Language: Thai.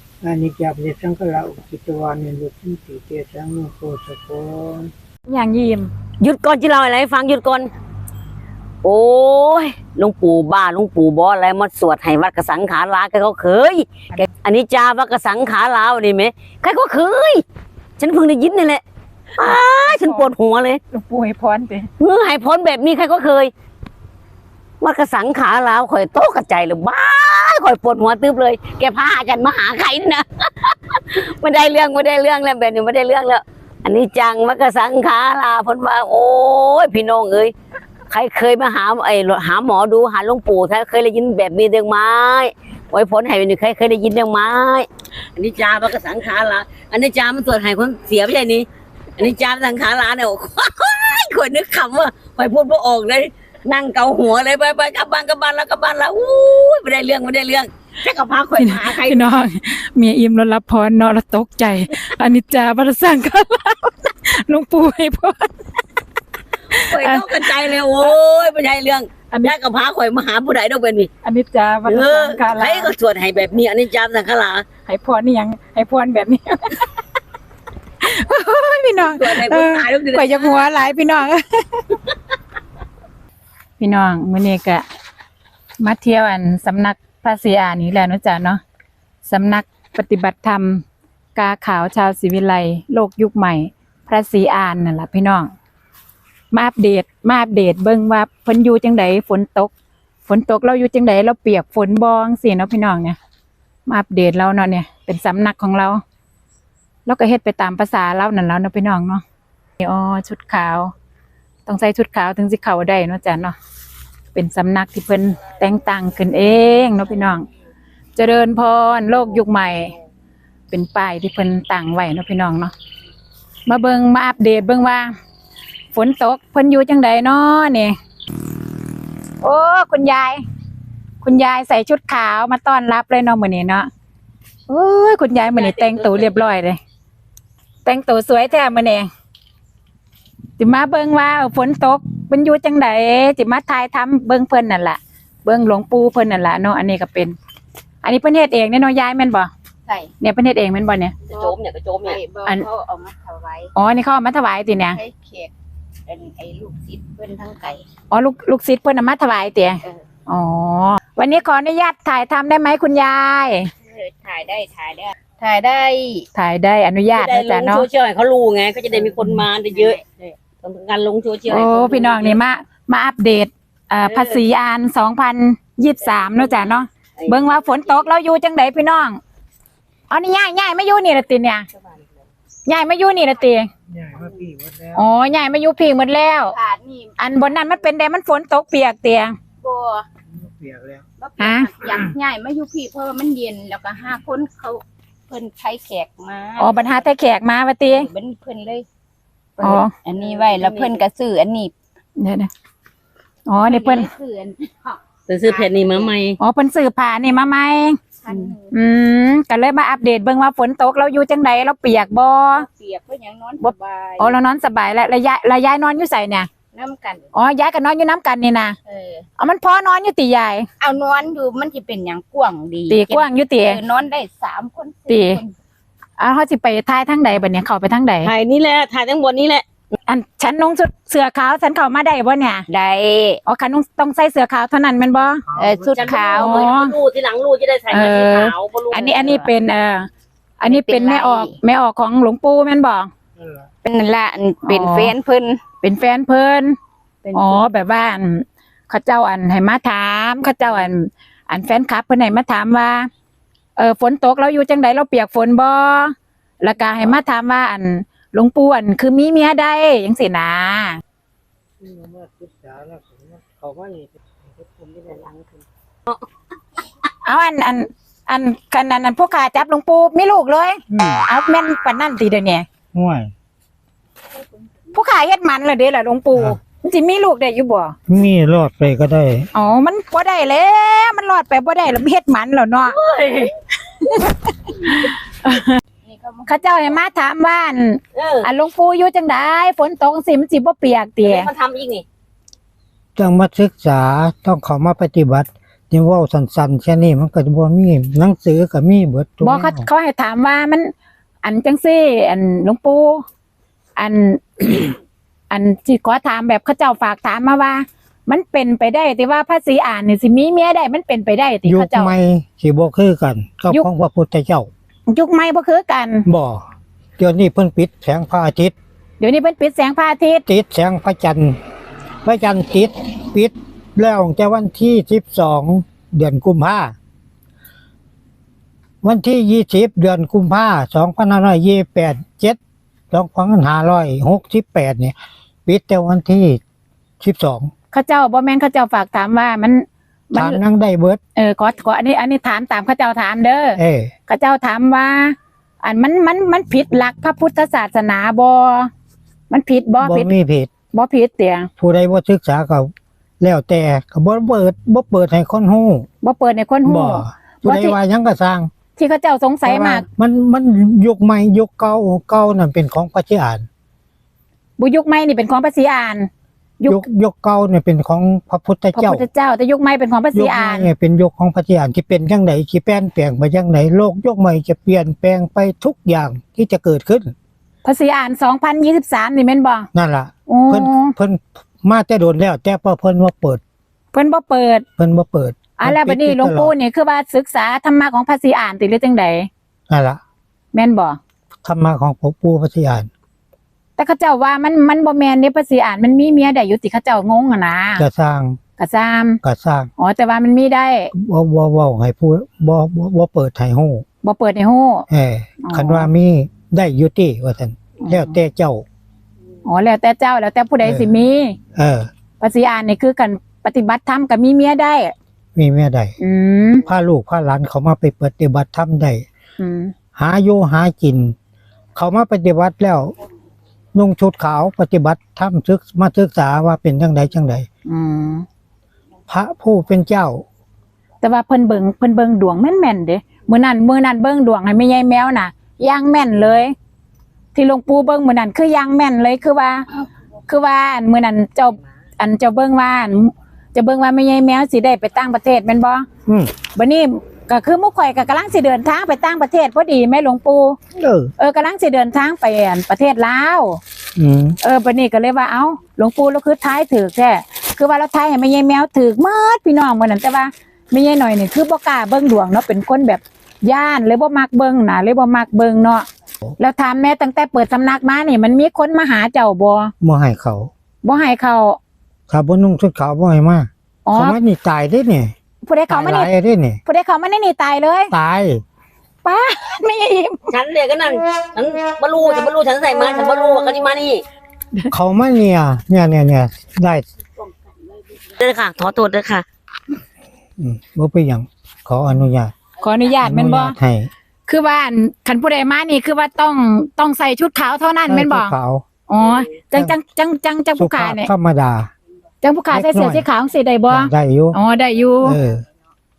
อนิจจาปฏิสังขาอุกิตวานิรุตติติเตสังมุปาสโกอย่างยิมหยุดก่อนที่เราอะไรให้ฟังหยุดก่อน โอ้ยหลุงปู่บ้าหลุงปู่บออะไรมาสวดให้วัดกระสังขาลาแกก็เคยแกอันนี้จาวัดกระสังขาลาวนี่ไหมใครก็เคย ฉันเพิ่งได้ยินนี่แหละ อ้ายฉันปวดหัวเลยหลวงปู่ให้พรไปเมื่อให้พ้นแบบนี้ใครก็เคยวัดกระสังขาลาวข่อยโต๊ะกระใจเลยบ้าข่อยปวดหัวตึบเลย แกพากันมาหาใครนะไม่ได้เรื่องไม่ได้เรื่องแล้วแบบนี้ไม่ได้เรื่องแล้ว อันนี้จังวัดกระสังขาลาพ้นว่า โอ้ยพี่น้องเอ้ยใครเคยมาหาไอ้หาหมอดูหาหลวงปู่ถ้าเคยได้ยินแบบนี้เรื่องไม้ไว้ผลให้เป็นใครเคยได้ยินเรื่องไม้อันนี้จามันก็สังขารละอันนี้จามันตรวจให้คนเสียไม่ใช่นี่ อันนี้จาสังขารละเนี่ยโอ้ยคนนึกคำว่าคอยพูดไม่ออกเลยนั่งเกาหัวเลยไปไปกลับบ้านกลับบ้านแล้วกลับบ้านแล้วอู้ยไม่ได้เรื่องไม่ได้เรื่องแค่กับพาข่อยหาใครพี่น้องเมียอิ่มแล้วรับพรเนาะแล้วตกใจอันนี้จาบรสังกัลหลวงปู่ให้พรข่อยต้องกระจายเลยโอ้ยไม่ได้เรื่องอันนี้แค่กับพาข่อยมาหาผู้ใดต้องเป็นนี่อันนี้จาบรเออสังกัลใครก็ตรวจให้แบบนี้อันนี้จาสังขารให้พรนี่ยังให้พรแบบนี้โอ้ย พี่น้องตรวจให้คนตายต้องข่อยจะหัวหลายพี่น้อง พี่น้องมื้อนี้ก็มาเที่ยวอันสำนักพระศรีอานนี่แหละเนาะจ๊ะเนาะสำนักปฏิบัติธรรม กาขาวชาวศิวิไลย์โลกยุคใหม่ พระศรีอานนั่นล่ะพี่น้อง มาอัปเดตมาอัปเดตเบิ่งว่าเพิ่นอยู่จังไดฝนตก ฝนตกเราอยู่จังไดเราเปียกฝนบองสิเนาะพี่น้องเนี่ยมาอัปเดตเราเนาะเนี่ยเป็นสำนักของเรา เราก็เฮ็ดไปตามภาษาเรานั่นแล้วเนาะพี่น้องเนาะอ๋อชุดขาว ต้องใส่ชุดขาวถึงสิเข้าได้เนาะจ้ะเนาะเป็นสำนักที่เพิ่นแต่งตั้งขึ้นเองเนาะพี่น้อง เจริญพรโลกยุคใหม่ เป็นป้ายที่เพิ่นตั้งไว้เนาะพี่น้องเนาะมาเบิงมาอัปเดตเบิงว่า ฝนตกเพิ่นอยู่จังใดเนาะนี่โอ้คุณยาย คุณยายใส่ชุดขาวมาต้อนรับเลยเนาะมื้อนี้เนาะโอ้ยคุณยายมื้อนี้แต่งตัวเรียบร้อยเลย แต่งตัวสวยแท้มื้อนี้จิมาเบิ่งว่าฝนตกมันอยู่จังใดจิมาถ่ายทำเบิ่งเพิ่นนั่นล่ะเบิ่งหลวงปู่เพิ่นนั่นล่ะเนาะอันนี้ก็เป็น อันนี้เพิ่นเฮ็ดเองเนี่ยเนาะยายแม่นบ่ใช่เนี่ยเพิ่นเฮ็ดเองแม่นบ่เนี่ยกระโจมเนี่ยกระโจมไอ้เนี่ยบออันเขาเอามาถวายอ๋อนี่เขาเอามาถวายติเนี่ยให้เขกเป็นไอ้ลูกศิษย์เพิ่นทั้งไก่อ๋อลูกลูกศิษย์เพิ่นเอามาถวายติเอออ๋อวันนี้ขออนุญาตถ่ายทำได้ไหมคุณยายเออถ่ายได้ถ่ายได้ ถ่ายได้ถ่ายได้อนุญาตจะได้นะลจ๊ะงเนาะโซเชียลให้เขารู้ไงก็จะได้มีคนมาได้เยอะต้องการลงโซเชียลโอ้ให้เขารู้พี่น้องนี่มามาอัปเดตเอ่อภาษีอานสองพันยี่สามเนาะจ๊ะเนาะเบิ่งว่าฝนตกเราอยู่จังไดพี่น้องอ๋อนี่ย่ายย่ายไม่อยู่นี่ละติเนี่ยย่ายไม่อยู่นี่ละติใหญ่มาพี่วัดแล้วอ๋อย่ายไม่อยู่พี่หมดแล้วขาดนี่อันบนนั้นมันเป็นแดมันฝนตกเปียกเตียบัวเปียกแล้วบ่ฮะอยากง่ายมาอยู่พี่เพราะว่ามันเย็นแล้วก็ห้าคนเขาเพิ่นใช้แขกมาอ๋อบรรหาแต่แขกมาว่าติ เพิ่นเพิ่นเลยอ๋อ อันนี้ไว้แล้วเพิ่นก็ซื้ออันนี้เดี๋ยวนะอ๋อนี่เพิ่นซื้ออันแต่ซื้อเพจนี้มาใหม่อ๋อเพิ่นสื่อผ่านนี่มาไหมพันหนึ่งอืมก็เลยมาอัปเดตเบิ่งว่าฝนตกเราอยู่จังไดเราเปียกบ่เปียกเพิ่นยังนอนบ่สบายอ๋อเรานอนสบายแล้วแล้วยายแล้วยายนอนอยู่ใส่เนี่ยน้ำกัน อ๋อยายก็นอนอยู่น้ำกันนี่นะเออเอามันพอนอนอยู่ติยายเอานอนอยู่มันสิเป็นหยังกว้างดีตีกว้างอยู่ติเออนอนได้สามคน ติสี่คนอ้าวเขาสิไปทายทางใดบัดเนี่ยเข้าไปทางใด ถ่ายนี่แหละถ่ายทั้งบนนี้แหละอันฉันนุ่งชุดเสื้อขาวฉันเข้ามาได้บ่เนี่ยได้อ๋อคันนุ่งต้องใส่เสื้อขาวเท่านั้นแม่นบ่ เออสุดขาวอ๋อรูที่หลังรูจะได้ใส่มาสีขาวบ่รู้อันนี้อันนี้เป็นเอ่ออันนี้เป็นแม่ออกแม่ออกของหลวงปู่แม่นบ่นั่นแหละเป็นนั่นละอันเป็นอ๋อแฟนเพิ่นเป็นแฟนเพิ่นเป็นอ๋อแบบว่าอันเขาเจ้าอันให้มาถามเขาเจ้าอัน อันแฟนคลับเพิ่นให้มาถามว่า เออฝนตกเราอยู่จังไดเราเปียกฝนบ่แล้วก็ให้มาถามว่าอันหลวงปู่อันคือมีเมียได้จังซี่นะนี่มันมาศึกษาแล้วผมว่าเขาว่านี่ผมไม่ได้ลังคือเอาอันอัน อันกันนั้นอันพวกข้าจับหลวงปู่มีลูกเลยเอาแม่นปานนั้นติเดี๋ยวนี้ห่วยพวกข้าเฮ็ดมันแล้วเด้ล่ะหลวงปู่ มันสิมีลูกได้อยู่บ่มีรอดไปก็ได้อ๋อมันบ่ได้แล้วมันรอดไปบ่ได้แล้วเฮ็ดมันแล้วเนาะนี่ก็มาเขาเจ้าให้มาถามว่าอันเอออันหลวงปู่อยู่จังไดฝนตกสิมันสิบ่เปียกติเดี๋ยวมาทำอีกนี่จต้องมาศึกษาต้องเข้ามาปฏิบัติยังเว่าสั้นๆแค่นี้มันก็บ่มีหนังสือก็มีเบิดทุกบอกเขาแนวเขาให้ถามว่ามัน อันจังซี่ อันหลวงปู่อัน อันที่ขอถามแบบเขาเจ้าฝากถามมาว่า มันเป็นไปได้ที่ว่าพระศรีอ่านนี่สิมีเมียได้มันเป็นไปได้ที่ยุคเขาเจ้า ใหม่สิบ่คือกันกับยุค ของพระพุทธเจ้ายุคใหม่บ่คือกัน บ่เดี๋ยวนี้เพิ่นปิดแสงพระอาทิตย์ เดี๋ยวนี้เพิ่นปิดแสงพระอาทิตย์ติดแสงพระจันทร์พระจันทร์ติดปิดแล้วตั้งแต่วันที่สิบสองเดือนกุมภาวันที่ยี่สิบเดือนกุมภาสองพันห้าร้อยยี่แปดเจ็ดสองพันห้าร้อยหกสิบแปดเนี่ย ปิดแต่วันที่สิบสองเขาเจ้าบ่แม่นเขาเจ้าฝากถามว่ามันมัทานนนั่งได้เบิดเออขอขออันนี้ อันนี้ถามตามเขาเจ้าถามเด้อเอ้เขาเจ้าถามว่า อันมันมันมันผิดหลักพระพุทธศาสนาบ่มันผิดบ่บ่ผิดมีผิดบ่ผิดเตียงผู้ใดบ่ศึกษาก็แล้วแต่ก็บ่เปิดบ่เปิดให้คนฮู้บ่เปิดในคนหูบ่ผู้ใดว่าหยังก็สร้าง ที่เขาเจ้าสงสัยมากเพระว่มันมันยุคใหม่ยุคเก่าเก่านั่นเป็นของพระเจ้า บุยุคใหม่นี่เป็นของพระศรีอานยุคยุคยุคเก่าเนี่ยเป็นของพระพุทธพระเจ้าพุทธเจ้า แต่ยุคใหม่เป็นของพระศรียุคใหอานม่เนี่ยเป็นยุคของพระเจ้าที่เป็นจังไดที่แปลนแปลงไปจังไดโลกยุคใหม่จะเปลี่ยนแปลงไปทุกอย่างที่จะเกิดขึ้นพระศรีอาน 2023 นี่แม่นบ่นั่นล่ะ โอ้เพิ่นเพิ่นมาแต่โดนแล้วแต่พอเพิ่นว่าเปิด เพิ่นบ่เปิดเพิ่นบ่เปิดอะแล้วบัดนี้หลวงปู่นี่คือว่าศึกษาธรรมะของพระศรีอานติหรือจังใดนั่นล่ะแม่นบ่ธรรมะของพระปู่พระเจ้า แต่เขาเจ้าว่ามันมันบ่แม่นเด้พระศรีอานมันมีเมียได้อยู่ติเขาเจ้างงอะนะจะสร้างก็ซ้ำก็สร้างอ๋อแต่ว่ามันมีได้บ่บ่เว้าให้ผู้บ่บ่บ่เปิดให้ฮู้บ่เปิดในฮู้เอออ๋อคันว่ามีได้อยู่ติว่าซั่นแล้วแต่เจ้าอ๋อแล้วแต่เจ้าแล้วแต่ผู้ใดเออสิมี เออพระศรีอานนี่คือกันปฏิบัติธรรมก็มีเมียได้ มีแม่ใดอืมพาลูกพาหลานเขามาไปปฏิบัติธรรมได้อืมหาอยู่หากิน เขามาปฏิบัติแล้ว นุ่งชุดขาวปฏิบัติธรรมศึกมาศึกษาว่าเป็นจังใดจังใดอืมพระผู้เป็นเจ้า แต่ว่าเพิ่นเบิงเพิ่นเบิงดวงแม่นๆเด้มื้อนั้นมื้อนั้นเบิงดวงให้แม่ใหญ่แมวน่ะย่างแม่นเลย ที่หลวงปู่เบิงมื้อนั้นคือย่างแม่นเลยคือว่า คือว่าอันมื้อนั้นเจ้าอันเจ้าเบิงว่าอันจะเบิงว่าแม่ใหญ่แมวสิได้ไปต่างประเทศแม่นบ่อืม บัดนี้ ก็คือหมู่ข่อยก็กำลังสิเดินทางไปต่างประเทศพอดีแม่หลวงปู่เออเออกำลังสิเดินทางไปอันประเทศลาวอืมเออบัดนี้ก็เลยว่าเอ้าหลวงปู่เราคือท้ายถือแท้คือว่าเราท้ายให้แม่ยายแมวถือมดพี่น้องมื้อนั้นแต่ว่าแม่ยายหน่อยนี่คือบ่กล้าเบิ่งดวงเนาะเป็นคนแบบย่านเลยบ่มักเบิ่งน่ะเลยบ่มักเบิ่งเนาะแล้วถามแม่ตั้งแต่เปิดสำนักมานี่ มันมีคนมาหาเจ้าบ่บ่ให้เขาบ่ให้เขาถ้าบ่นุ่งชุดขาวบ่ให้มาอ๋อ เขามานี่ตายได้เนี่ย ผู้ใดตาเขายมาหลานี่ยได้เนี่ยผู้ใดเขามานี่นี่ตายเลยตาย ป้าแม่ยายอิ่มฉันเนี่ยก็นั่นฉันบรูฉันบรูฉันใส่มาฉันบรูกันนี่มานี่เขามาเนี่ยเนี่ยเนี่ยเนี่ยได้เด้อค่ะขอตัวเด้อค่ะ อืมบ่เป็นหยังขออนุญาตขออนุญาตแม่นบ่อญาตให้คือว่าอันคันผู้ใดมานี่คือว่าต้องต้องใส่ชุดขาวเท่านั้นแม่นบ่ชุดขาวอ๋อจังจังจังจังจังสุผู้ขาภาพเนี่ยธรรมดา จังผู้ขาใส่เสื้อสีขาวสิได้บ่ได้อยู่อ๋อได้อยู่เออ